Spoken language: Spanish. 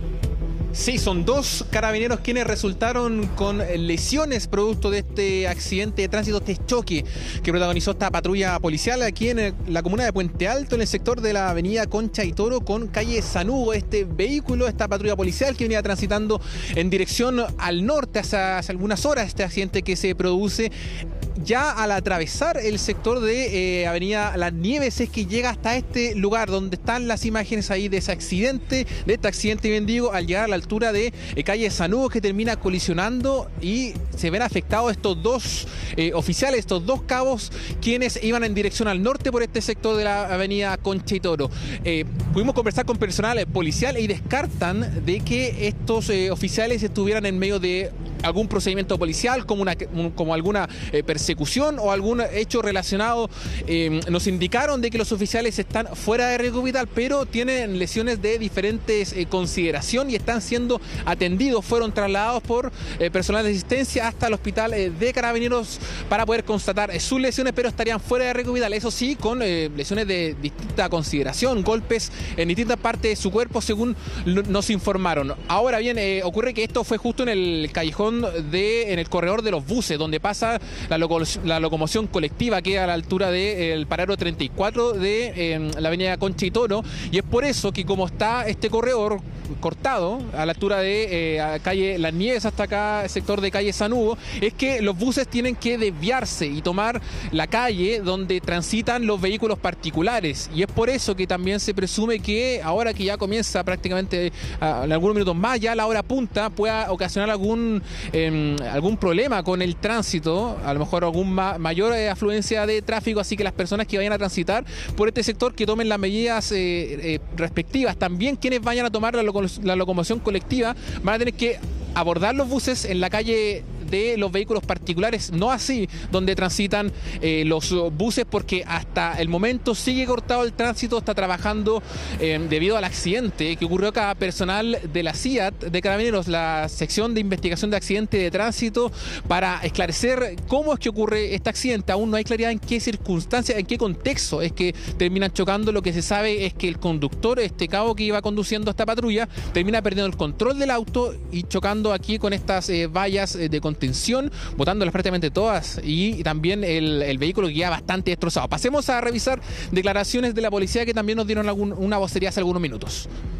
Sí, son dos carabineros quienes resultaron con lesiones producto de este accidente de tránsito, este choque que protagonizó esta patrulla policial aquí en la comuna de Puente Alto, en el sector de la avenida Concha y Toro con calle Sanugo. Este vehículo, esta patrulla policial que venía transitando en dirección al norte hace, hace algunas horas, este accidente que se produce ya al atravesar el sector de eh, Avenida Las Nieves es que llega hasta este lugar donde están las imágenes ahí de ese accidente, de este accidente, bien digo, al llegar a la altura de eh, calle Sanudo que termina colisionando y se ven afectados estos dos eh, oficiales, estos dos cabos, quienes iban en dirección al norte por este sector de la Avenida Concha y Toro. pudimos conversar con personal policial y descartan de que estos oficiales estuvieran en medio de algún procedimiento policial, como, una, como alguna eh, persecución o algún hecho relacionado. Eh, nos indicaron de que los oficiales están fuera de riesgo pero tienen lesiones de diferentes eh, consideración y están siendo atendidos. Fueron trasladados por personal de asistencia hasta el hospital de carabineros para poder constatar sus lesiones, pero estarían fuera de riesgo. Eso sí, con lesiones de distinta consideración, golpes en distintas partes de su cuerpo, según nos informaron. Ahora bien, ocurre que esto fue justo en el callejón de, en el corredor de los buses, donde pasa la, locomoción colectiva que a la altura del de, parado 34 de em, la avenida Concha y Toro. Y es por eso que como está este corredor cortado a la altura de eh, calle Las Nieves hasta acá, el sector de calle San Hugo, es que los buses tienen que desviarse y tomar la calle donde transitan los vehículos particulares. Y es por eso que también se presume que ahora que ya comienza prácticamente en algunos minutos más, ya la hora punta pueda ocasionar algún Em, algún problema con el tránsito, a lo mejor algún mayor eh, afluencia de tráfico, así que las personas que vayan a transitar por este sector que tomen las medidas eh, eh, respectivas. También quienes vayan a tomar la locomoción colectiva van a tener que abordar los buses en la calle de los vehículos particulares, no así donde transitan eh, los buses, porque hasta el momento sigue cortado el tránsito, está trabajando eh, debido al accidente que ocurrió acá. Personal de la CIAT de Carabineros, la sección de investigación de accidente de tránsito, para esclarecer cómo es que ocurre este accidente. Aún no hay claridad en qué circunstancias, en qué contexto es que terminan chocando. Lo que se sabe es que el conductor, este cabo que iba conduciendo esta patrulla, termina perdiendo el control del auto y chocando aquí con estas eh, vallas de control tensión, botándolas prácticamente todas y también el, vehículo que ya bastante destrozado. Pasemos a revisar declaraciones de la policía que también nos dieron una vocería hace algunos minutos.